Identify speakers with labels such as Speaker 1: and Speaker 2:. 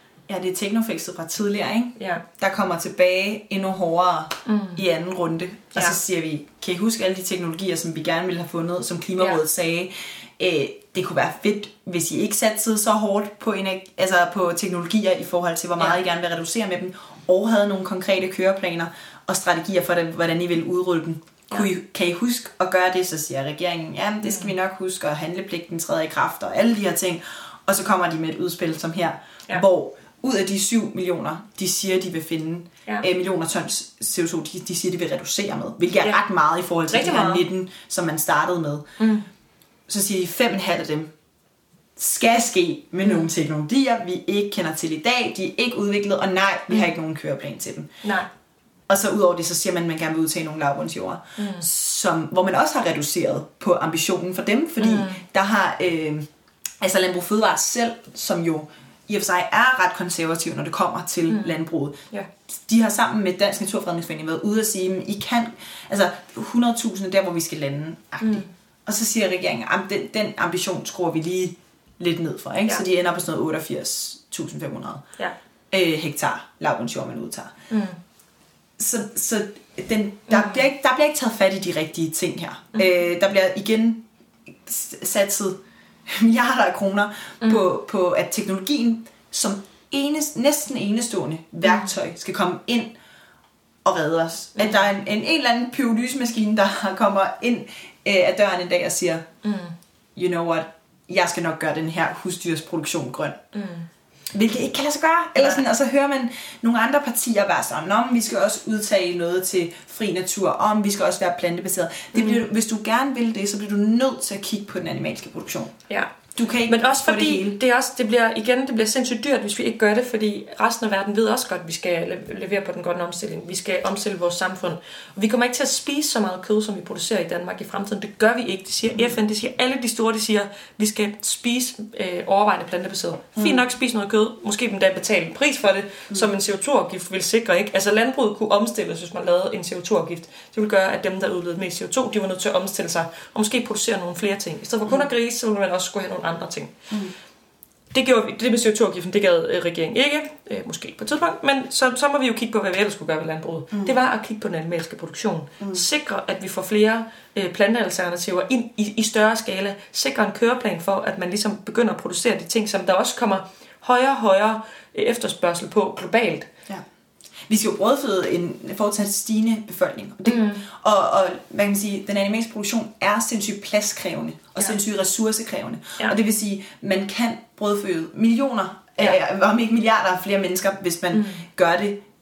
Speaker 1: Ja, det er teknofixet fra tidligere, ikke?
Speaker 2: Ja.
Speaker 1: Der kommer tilbage endnu hårdere mm. i anden runde. Og ja. så siger vi, kan I huske alle de teknologier, som vi gerne ville have fundet, som Klimarådet ja. sagde, øh, det kunne være fedt, hvis I ikke satte så hårdt på, altså på teknologier i forhold til, hvor meget ja. I gerne vil reducere med dem, og havde nogle konkrete køreplaner og strategier for, hvordan I vil udrulle dem. Ja. I, kan I huske at gøre det, så siger regeringen, ja, det skal vi nok huske, og handlepligten træder i kraft, og alle de her ting. Og så kommer de med et udspil som her, ja. hvor ud af de 7 millioner, de siger, de vil finde ja. øh, millioner tons CO2, de, de siger, de vil reducere med, hvilket ja. er ret meget i forhold til de her 19, som man startede med. Mm. Så siger de, 5,5 af dem skal ske med mm. nogle teknologier, vi ikke kender til i dag, de er ikke udviklet, og nej, vi har mm. ikke nogen køreplan til dem.
Speaker 2: Nej.
Speaker 1: Og så udover det, så siger man, at man gerne vil udtage nogle lavbundsjord, mm. som, hvor man også har reduceret på ambitionen for dem, fordi mm. der har øh, altså Landbrug Fødevare selv, som jo i og for sig er ret konservativ, når det kommer til mm. landbruget. Ja. De har sammen med Dansk Naturfredningsforening været ude og sige, at I kan, altså 100.000 der, hvor vi skal lande. Mm. Og så siger regeringen, at den, den ambition skruer vi lige lidt ned for. Ikke? Ja. Så de ender på sådan noget 88.500 ja. øh, hektar lavbundsjord, man udtager. Mm. Så, så den, der, mm. bliver ikke, der bliver ikke taget fat i de rigtige ting her. Mm. Øh, der bliver igen satset milliarder af kroner mm. på, på, at teknologien som enes, næsten enestående værktøj skal komme ind og redde os. Mm. At der er en, en, en eller anden pyrolyse-maskine, der kommer ind øh, af døren en dag og siger, mm. you know what, jeg skal nok gøre den her husdyrsproduktion grøn. Mm. Hvilket ikke kan lade sig gøre. Eller sådan, og så hører man nogle andre partier være sådan, om vi skal også udtage noget til fri natur, om vi skal også være plantebaseret. Det bliver, mm. Hvis du gerne vil det, så bliver du nødt til at kigge på den animalske produktion.
Speaker 2: Ja.
Speaker 1: Du kan ikke
Speaker 2: Men også fordi, det, hele. det, også, det bliver, igen, det bliver sindssygt dyrt, hvis vi ikke gør det, fordi resten af verden ved også godt, at vi skal levere på den grønne omstilling. Vi skal omstille vores samfund. Og vi kommer ikke til at spise så meget kød, som vi producerer i Danmark i fremtiden. Det gør vi ikke. Det siger mm. FN, det siger alle de store, de siger, at vi skal spise øh, overvejende plantebaseret. Mm. Fint nok spise noget kød, måske den dag betale en pris for det, mm. som en CO2-afgift vil sikre. Ikke? Altså landbruget kunne omstilles, hvis man lavede en CO2-afgift. Det ville gøre, at dem, der udledte mest CO2, de var nødt til at omstille sig og måske producere nogle flere ting. I stedet for kun at grise, så ville man også skulle have nogle andre ting. Mm. Det, gjorde vi, det med CO2-afgiften, det gad øh, regeringen ikke, øh, måske på et tidspunkt, men så, så må vi jo kigge på, hvad vi ellers skulle gøre ved landbruget. Mm. Det var at kigge på den animalske produktion. Mm. Sikre, at vi får flere øh, plantealternativer ind i, i større skala. Sikre en køreplan for, at man ligesom begynder at producere de ting, som der også kommer højere og højere øh, efterspørgsel på globalt. Ja.
Speaker 1: vi skal jo brødføde en fortsat stigende befolkning. Og, det, mm. og, og hvad kan man sige, den animalske produktion er sindssygt pladskrævende og ja. sindssygt ressourcekrævende. Ja. Og det vil sige, man kan brødføde millioner, ja. øh, om ikke milliarder af flere mennesker, hvis man mm. gør det,